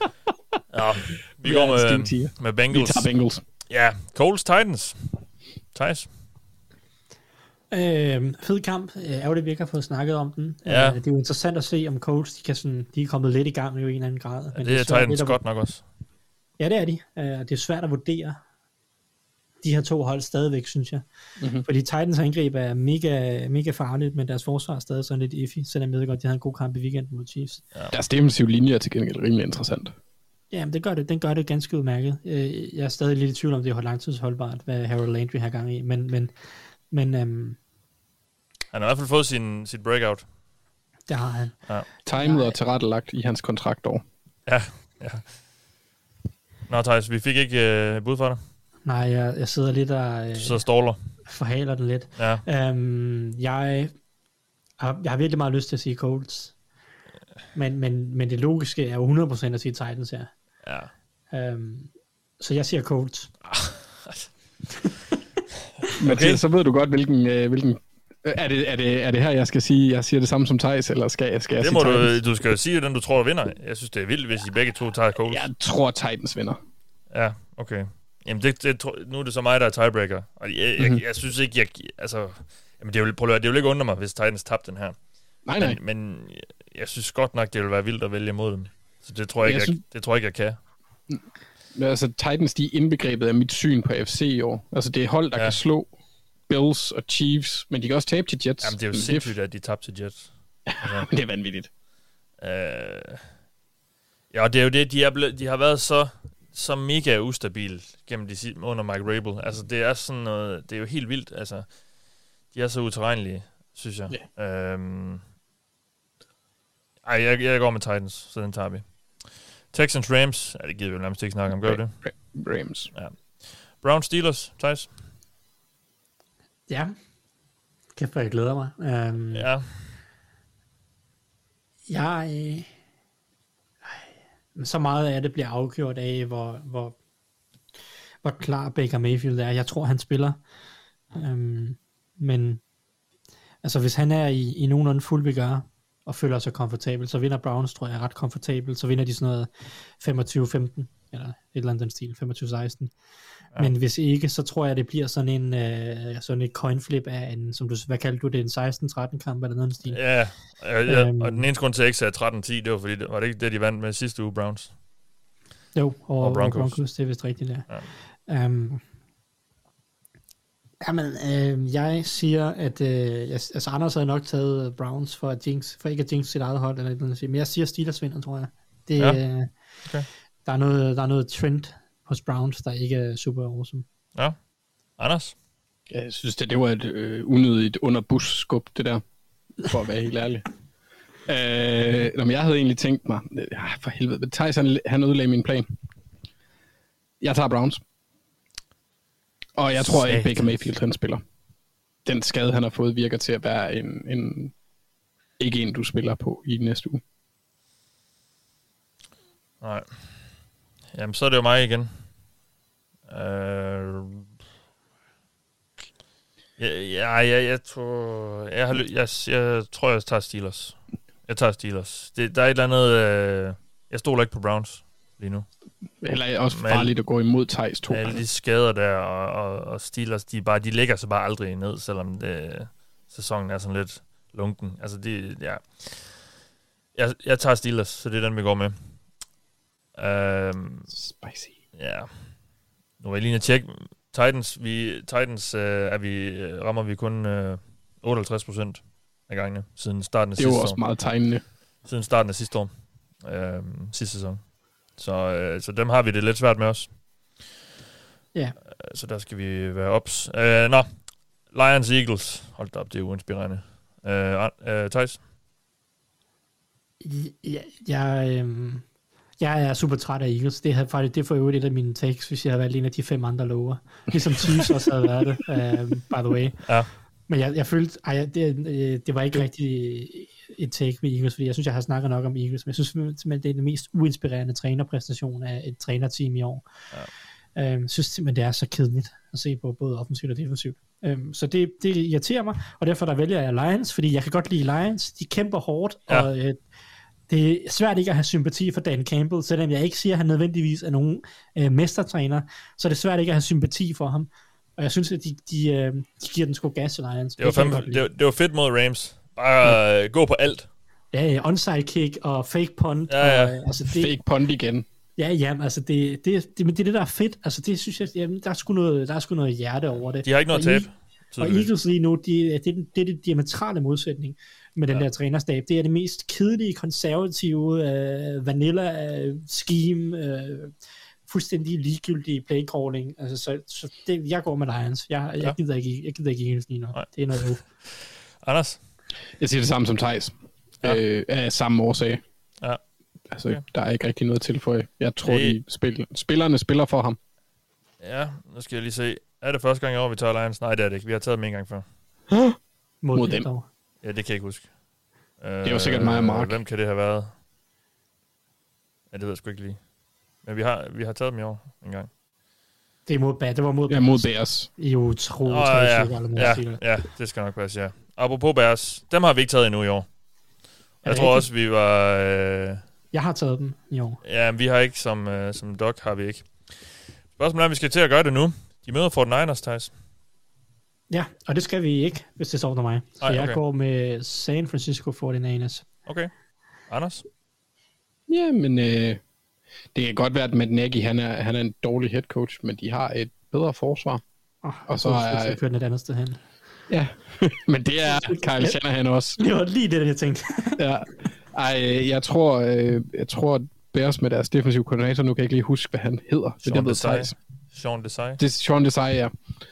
Ja, vi Ja, går med, med Vi Bengals. tager Bengals. Ja, Coles Titans. Thijs? Øh, fed kamp. Øh, Ærgerligt, vi ikke har fået snakket om den. Ja. Øh, det er jo interessant at se, om Colts de, kan sådan, de er kommet lidt i gang i en eller anden grad. Ja, Men det er svært Titans lidt at- godt nok også. Ja, det er de. Øh, det er svært at vurdere de her to hold stadigvæk, synes jeg. Mhm. Mm-hmm. Fordi Titans angreb er mega, mega farligt, men deres forsvar er stadig sådan lidt iffy, selvom jeg ved godt, de havde en god kamp i weekenden mod Chiefs. Deres defensive linje er til gengæld rimelig interessant. Ja, men det gør det, den gør det ganske udmærket. Øh, Jeg er stadig lidt i tvivl om, det er langtidsholdbart, hvad Harold Landry har gang i, men, men, men øhm, Han har i hvert fald fået sin, sit breakout. det har han. Ja. Timet og tilrettelagt i hans kontraktår. Ja, ja. Nå, Thijs, vi fik ikke øh, bud for dig. Nej, jeg, jeg sidder lidt og øh, Du sidder ståler. forhaler den lidt. Ja. Øhm, jeg, har, jeg har virkelig meget lyst til at sige Colts. Men, men, men det logiske er jo 100% at sige Titans her. Ja. Øhm, så jeg siger Colts. Mathias, så ved du godt, hvilken... Øh, hvilken er det, er, det, er det her, jeg skal sige, jeg siger det samme som Thijs, eller skal, jeg- skal jeg Det sige må du, Titans? du skal jo sige, den du tror vinder. Jeg synes, det er vildt, hvis I begge to tager Coles. Jeg tror, Titans vinder. Ja, okay. Jamen, det, det, nu er det så mig, der er tiebreaker. Og jeg, jeg, Mhm. jeg, jeg synes ikke, jeg... Altså, jamen, det vil, prøv at høre, det vil ikke undre mig, hvis Titans tabte den her. Nej, nej. Men, men jeg synes godt nok, det vil være vildt at vælge imod dem. Så det tror jeg, Jeg ikke, jeg, synes- det tror jeg ikke, jeg kan. Men altså, Titans, de er indbegrebet af mit syn på FC i år. Altså, det er hold, der Ja. ja. kan slå Bills og Chiefs, men de kan også tabe til Jets. Jamen, det er jo sindssygt, at de tabte til Jets. Altså, Det er vanvittigt. Øh, ja, det er jo det, de, er blevet, de har været så, så mega ustabil gennem de under Mike Rabel. Altså, det er sådan noget, det er jo helt vildt, altså. De er så uterrenlige, synes jeg. Yeah. Øhm, ej, jeg, jeg går med Titans, så den tager vi. Texans Rams, ja, det gider vi jo nærmest ikke snakke om, gør det? Rams. Ja. Brown Steelers, Thijs? Ja. Kæft, hvor jeg glæder mig. Um, Ja. Jeg... Øh, så meget af det bliver afgjort af, hvor, hvor, hvor klar Baker Mayfield er. Jeg tror, han spiller. Um, men altså, hvis han er i, i nogenlunde fuld vigør, og føler sig komfortabel, så vinder Browns, tror jeg, ret komfortabelt. Så vinder de sådan noget 25-15, eller et eller andet den stil, 25-16. Ja. Men hvis ikke, så tror jeg, det bliver sådan en øh, sådan et coin flip af en, som du, hvad kaldte du det, en 16-13 kamp eller noget stil. Ja, ja, ja Øhm. og den eneste grund til, at jeg ikke sagde 13-10, det var fordi, det var det ikke det, de vandt med sidste uge, Browns? Jo, og, Og Broncos. og Broncos, det er vist rigtigt, ja. Ja. Um, jamen, øh, jeg siger, at øh, jeg, altså Anders havde nok taget Browns for, at jinx, for ikke at jinx sit eget hold, eller noget, men jeg siger Steelers vinder, tror jeg. Det, Ja. ja. Okay. der, er noget, der er noget trend hos Browns, der ikke er super awesome. Ja. Anders? Ja, Jeg synes, det, det var et øh, unødigt under bus-skub, det der. For at være helt ærlig. Øh, nå, men jeg havde egentlig tænkt mig... Ja, for helvede. Thijs, han, han ødelagde min plan. Jeg tager Browns. Og jeg tror ikke. Baker Mayfield, han spiller. Den skade, han har fået, virker til at være en, en ikke en, du spiller på i næste uge. Nej. Jamen, så er det jo mig igen. Øh, ja, ja, jeg, jeg, tror, jeg, har, jeg, jeg tror, jeg tager Steelers. Jeg tager Steelers. Det, der er et eller andet... Øh, jeg stoler ikke på Browns lige nu. Eller også farligt at gå imod Thijs 2. Med alle de skader der, og, og, og Steelers, de, bare, de lægger sig bare aldrig ned, selvom det, sæsonen er sådan lidt lunken. Altså, det, ja. Jeg, jeg tager Steelers, så det er den, vi går med. Øhm, Spicy. ja. Nu var jeg lige at tjekke. Titans, vi, Titans øh, er vi, øh, rammer vi kun øh, 58 procent af gangene siden starten af Det er jo sidste også år. meget tegnende. Siden starten af sidste år. Øh, sidste sæson. Så, øh, så dem har vi det lidt svært med os. Ja. Så der skal vi være ops. Øh, nå, Lions Eagles. Hold da op, det er uinspirerende. Øh, øh, Thijs? Jeg, jeg, øhm, jeg er super træt af Eagles. Det, havde faktisk, det får jo et af mine takes, hvis jeg havde valgt en af de fem andre lover. Ligesom Chiefs også havde været det, um, by the way. Ja. Men jeg, jeg følte, ej, det, øh, det var ikke rigtig et take med Eagles, fordi jeg synes, jeg har snakket nok om Eagles, men jeg synes simpelthen, det er den mest uinspirerende trænerpræstation af et trænerteam i år. Ja. Øhm, synes simpelthen, det er så kedeligt at se på både offensivt og defensivt. Øhm, så det, det irriterer mig, og derfor der vælger jeg Lions, fordi jeg kan godt lide Lions. De kæmper hårdt, Ja. og øh, det er svært ikke at have sympati for Dan Campbell, selvom jeg ikke siger, at han nødvendigvis er nogen øh, mestertræner, så er det svært ikke at have sympati for ham. Og jeg synes, at de, de, øh, de giver den sgu gas til Lions. Det var, lide. det, det var fedt mod Rams. Bare øh, gå på alt. Ja, ja, onside kick og fake punt. Ja, ja. Og, øh, altså det, Fake punt igen. Ja, ja, altså det, det, det, men det er det, der er fedt. Altså det synes jeg, jamen, der, er sgu noget, der er sgu noget hjerte over det. De har ikke noget tabe. Og. Eagles lige nu, de, det, er den- det er diametrale modsætning med den ja. der trænerstab. Det er det mest kedelige, konservative, uh, vanilla uh, scheme, uh, fuldstændig ligegyldige playcalling. Altså, så, så det, jeg går med Lions. Jeg, jeg, Ja. gider ikke, jeg gider ikke Eagles lige nu. Nej. Det er noget. Anders? Jeg siger det samme som Thijs. Ja. Øh, af samme årsag. Ja. Altså, Okay. der er ikke rigtig noget til for Jeg tror, Det- de spil, spillerne spiller for ham. Ja, nu skal jeg lige se. Er det første gang i år, vi tager Lions? Nej, det er det ikke. Vi har taget dem en gang før. Mod, Mod dem. dog. Ja, det kan jeg ikke huske. er jo sikkert mig og Mark. Hvem kan det have været? Ja, det ved jeg sgu ikke lige. Men vi har, vi har taget dem i år en gang. Det, er mod, ba- det var mod, Ja, mod Bears. I Åh, oh, ja, ja, ja, det skal nok passe, ja. Apropos Bears, dem har vi ikke taget endnu i år. Jeg tror rigtigt? også, vi var... Øh, Jeg har taget dem i år. ja, vi har ikke, som, øh, som Doc har vi ikke. Spørgsmålet er, om vi skal til at gøre det nu. De møder Fort Niners, Thijs. Ja, og det skal vi ikke, hvis det står mig. Så Ej, jeg okay. går med San Francisco 49ers. Okay. Anders? Ja, men øh, det kan godt være, at Matt Nagy, han er, han er en dårlig head coach, men de har et bedre forsvar. Oh, Og så så er er- jeg... et andet sted hen. Ja, men det er Kyle Shanahan også. Det var lige det, jeg tænkte. Ja. Ej, jeg tror, øh, jeg tror, at Bears med deres defensive koordinator, nu kan jeg ikke lige huske, hvad han hedder. Sean det ved Desai. Sean Desai. Det er Sean Desai, ja.